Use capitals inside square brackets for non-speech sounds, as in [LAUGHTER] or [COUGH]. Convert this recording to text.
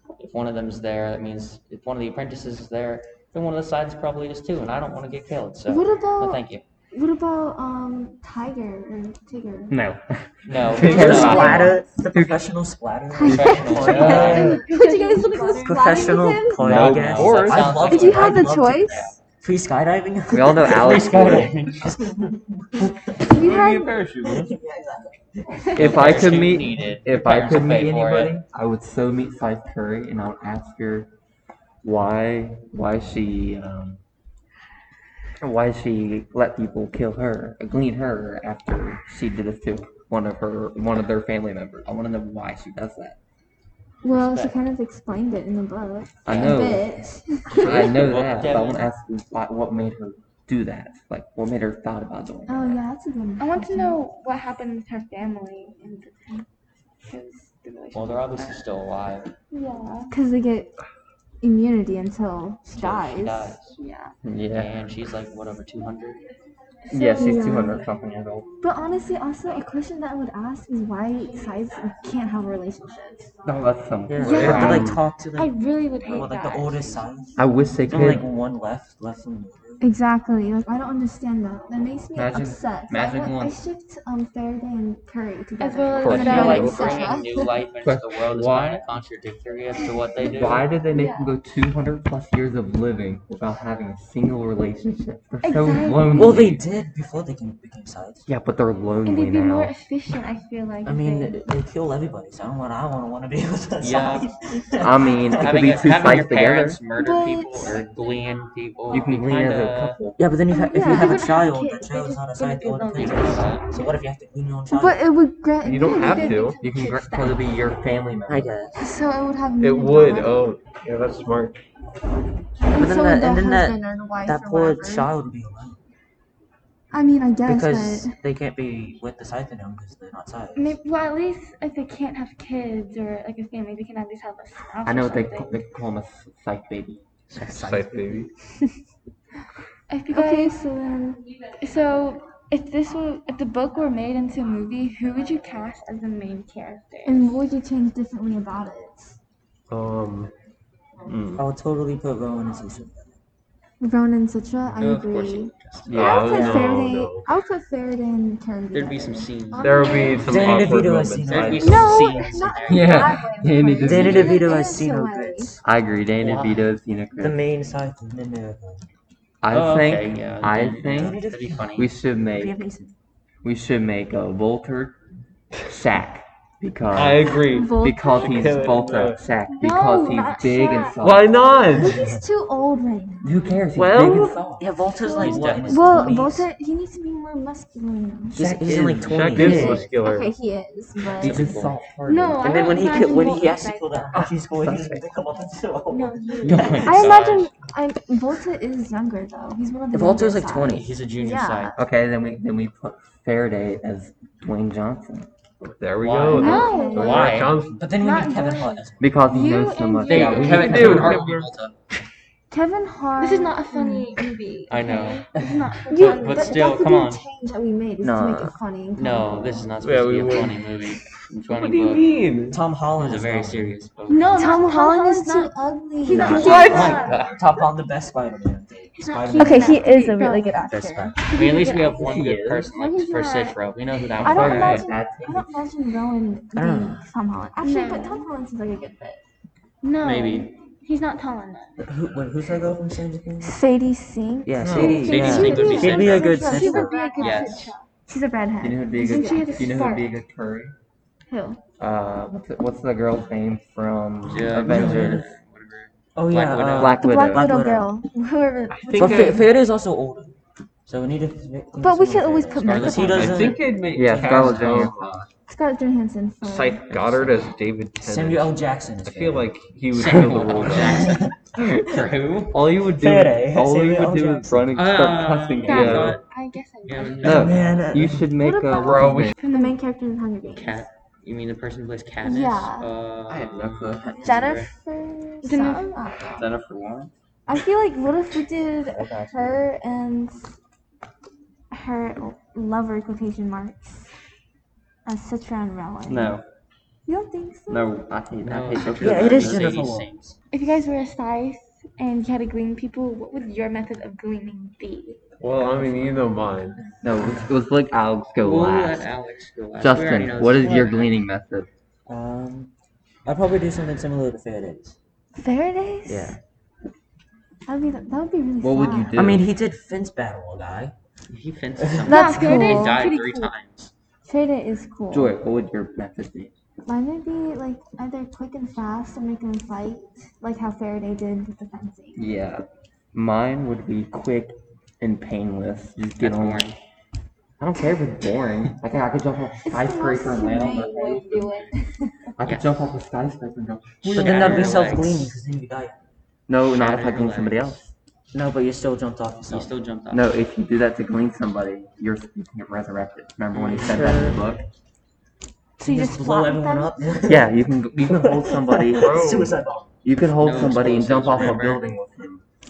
if one of them's there, that means if one of the apprentices is there, then one of the sides probably is too, and I don't want to get killed. So, What no, about thank you. what about um Tiger or Tigger? [LAUGHS] [LAUGHS] No. No. Who The cares no. about splatter, the professional splatter. [LAUGHS] uh, Professional. Yeah. Would you guys look at Professional play, I No, no, guess. that Or- I sounds love like Did you it. I have the love it. choice? Free skydiving? [LAUGHS] We all know Alex. would. If you Maybe a had parachute. man. If I could Parachute meet, needed. if I Parents could will meet pay for it. anybody, I would so meet Scythe Curry, and I would ask her why, why she, um, why she let people kill her, glean her after she did this to one of her, one of their family members. I want to know why she does that. well, she kind of explained it in the book. I A Yeah. know. bit. [LAUGHS] I know Well, that, but I Devin- want to ask you why, what made her do that. Like, what made her thought about doing Oh that? yeah, that's a good. One. I want to know what happened with her family and the, 'cause the relationship. Well, they're obviously still alive. Yeah. because they get immunity until she so dies. She dies. Yeah. Yeah. And she's like, what, over 200? Yeah, she's yeah. 200 something years old. But honestly, also a question that I would ask is why sides can't have relationships. No, that's some. Yeah, Yeah. you have to like Um, talk to I like, really would hate well, like that. the oldest sons. I wish they There's only could. like one left, left in the room. Exactly. Like I don't understand that. That makes me Imagine- upset. imagine I, one- I shipped um Faraday and Curry together. As well as Correct. I Yeah, feel like, like we're bringing new life into the world is Why? kind of contradictory as to what they do. Why did they make Yeah. them go 200 plus years of living without having a single relationship? They're so Exactly. lonely. Well, they did before they can- became sides. Yeah, but they're lonely and they'd be now. more efficient. I feel like. I if mean, they- they kill everybody. So I don't want. I don't want to be with a Yeah. side. [LAUGHS] Um, I mean, it could Having, be your- two having your sides together. parents murder But- people or glean people. You can be glean as a kinda- couple. Yeah, but then you ha- if Yeah, you have they a wouldn't have child, kids, the they child's just not a wouldn't side be to the lonely. parents. So what if you have to glean your own child? But it would grant. You don't yeah, have they to. did. You can gr- for it to be your family member. I guess. So it would have. It neither would. daughter. Oh, yeah, that's smart. And But so would then that- the and then that- husband or the wife That or poor whatever. child would be alone I mean, I guess, because but they can't be with the side to them because they're not sides. Maybe, well, at least if they can't have kids or like a family, they can at least have a spouse. I know or what they something. call, they call them a s- psych baby. Sight baby. If you Okay, guys, so then, so if this were, if the book were made into a movie, who would you cast as the main character? and what would you change differently about it? Um, Mm. I would totally put Rowan as Yusuf. Ronan and Citra, I No, of agree. course you can. I would Oh, put no, Faraday. no. I would put Faraday and Carrie. There'd be some together. scenes. there will be some Danny awkward DeVito moments. has seen There'd be it. some No, scenes not in there. Yeah, that way. Danny of course. DeVito. Danny In an DeVito has seen innocent no way. bits. I agree. Danny Why? DeVito's Tina The Chris. main side to America. I Oh, think. okay, yeah, I Danny think DeVito. That'd be funny. we should It'd be make amazing. we should make a Volter Shaq because I agree. Volker? because he's Kill it, Volter no. Shaq because not he's big and Shaq. soft. Why not? He's too old right now. Who cares? He's big and Well, soft. Yeah, Volta's like He's what? in his Well, 20s? Volta, he needs to be more muscular now. He's, Shaq he's in like is- Shaq 20s. is Yeah. muscular. Okay, he is, but He's just soft [LAUGHS] hearted. No, I And then don't when he imagine ki- when Walt he was has to like kill that. that monkey school, [LAUGHS] he doesn't Perfect. pick him up until. No, he- No, my I God. imagine I'm, Volta is younger though. He's one of the. Volta's younger like 20. sides. He's a junior Yeah. side. Okay, then we then we put Faraday as Dwayne Johnson There we Why? go. No. The Okay. Why? Rock Johnson. But then we Not need Kevin good. Hart as because he You knows so and much. There you about go. him. Kevin, Dude, Kevin Hart would be Kevin- Volta. Kevin Hart. This is not a funny movie. I know. okay? This is not You, But- funny. but that, still, that's the come big on. change that we made is No. to make it funny. And No, comfortable. this is not Yeah, we supposed to be a would. funny movie. Funny What do you book. mean? Tom Holland. It's a is very not- [LAUGHS] serious book. No, Tom, not, Holland is not. too ugly. He's not Nah. cute. Oh He's my Yeah. god. Tom Holland, the best Spider-Man. dude. He's not Spider-Man. cute. Okay, he is a really good Best Spider. I mean, at least we have He one good is. person, No, like he's for not. Citro. We know who that I was. don't Faraday right? imagine. had I don't imagine Rowan I don't being know. Tom Holland. Actually, but No. Tom Holland seems like a good fit. No. [LAUGHS] Maybe. He's not tall enough. Who, wait, who's that girl from Stranger Things? Sadie Sink. Yeah, No, Sadie. Sadie yeah. Sink would be She'd be a good She's She central. would be a good Yes. yes. She's a You know redhead. who'd be a Isn't good. she the You know who'd be a spark? good Curry. Who? Uh, what's the, what's the girl's name from Yeah, Avengers? whatever. Oh Black yeah, Widow. uh, Black The Widow. black, Black little Widow. girl. [LAUGHS] Whoever. I think But I, Fa- um, Fade is also older, so we need to. think of But we someone could always Fade is. put Scarlet makeup He on. Witch. I doesn't- think it made Yeah, Scarlett cast Johansson. of, uh, Scarlett Johansson for. Scythe Goddard as David Tennant. Samuel L. Jackson. Is I feel Fade. like he would fill the role better. [LAUGHS] For who? All you would do, Faraday, all you Samuel would do is Jackson. run and start Uh, cussing Yeah. people. I guess I Yeah, would. No, Man, uh, you should make a about- Bro, we- From the main character in Hunger Games. Cat. You mean the person who plays Katniss? Yeah. Uh, I have no clue. Jennifer. Jennifer- Some- I don't know. Jennifer Warren. I feel like what if we did her and her lover quotation marks as Citra and Rowan? No, You don't think so? no, I hate, No, I hate those Yeah, it movies. is Jennifer Mercedes Lawrence. Saints. If you guys were a scythe and you had to glean people, what would your method of gleaning be? well, I mean, you know mine. No, it was, it was like Alex go We'll let last. Alex go last. We already know Justin, what this. is your gleaning method? Um, I'd probably do something similar to Faraday's. Faraday's? Yeah. That'd be that would be really. What would you sad. do? I mean, he did fence battle a guy. He fences something. That's yeah, cool. Faraday's He died pretty three cool. times. Faraday is cool. Joy, what would your method be? Mine would be like either quick and fast or make them fight, like how Faraday did with the fencing. Yeah, mine would be quick and painless. Just get That's on. boring. I don't care if it's boring. Like I could jump off a skyscraper and land on my face. do it. I could jump off a skyscraper and go. But then that'd be Shatter self-gleaning legs. because then you die. No, not if I Shatter glean your somebody legs. else. No, but you still jumped off He yourself. still jumped off. No, if you do that to glean somebody, you're you can get resurrected. Remember when he said that in the book? So you just, just blow flop everyone them? [LAUGHS] up. Yeah, you can you can hold [LAUGHS] somebody. Bro. [LAUGHS] Suicide bomb. You can hold No somebody and explosives, jump off a remember? building with him,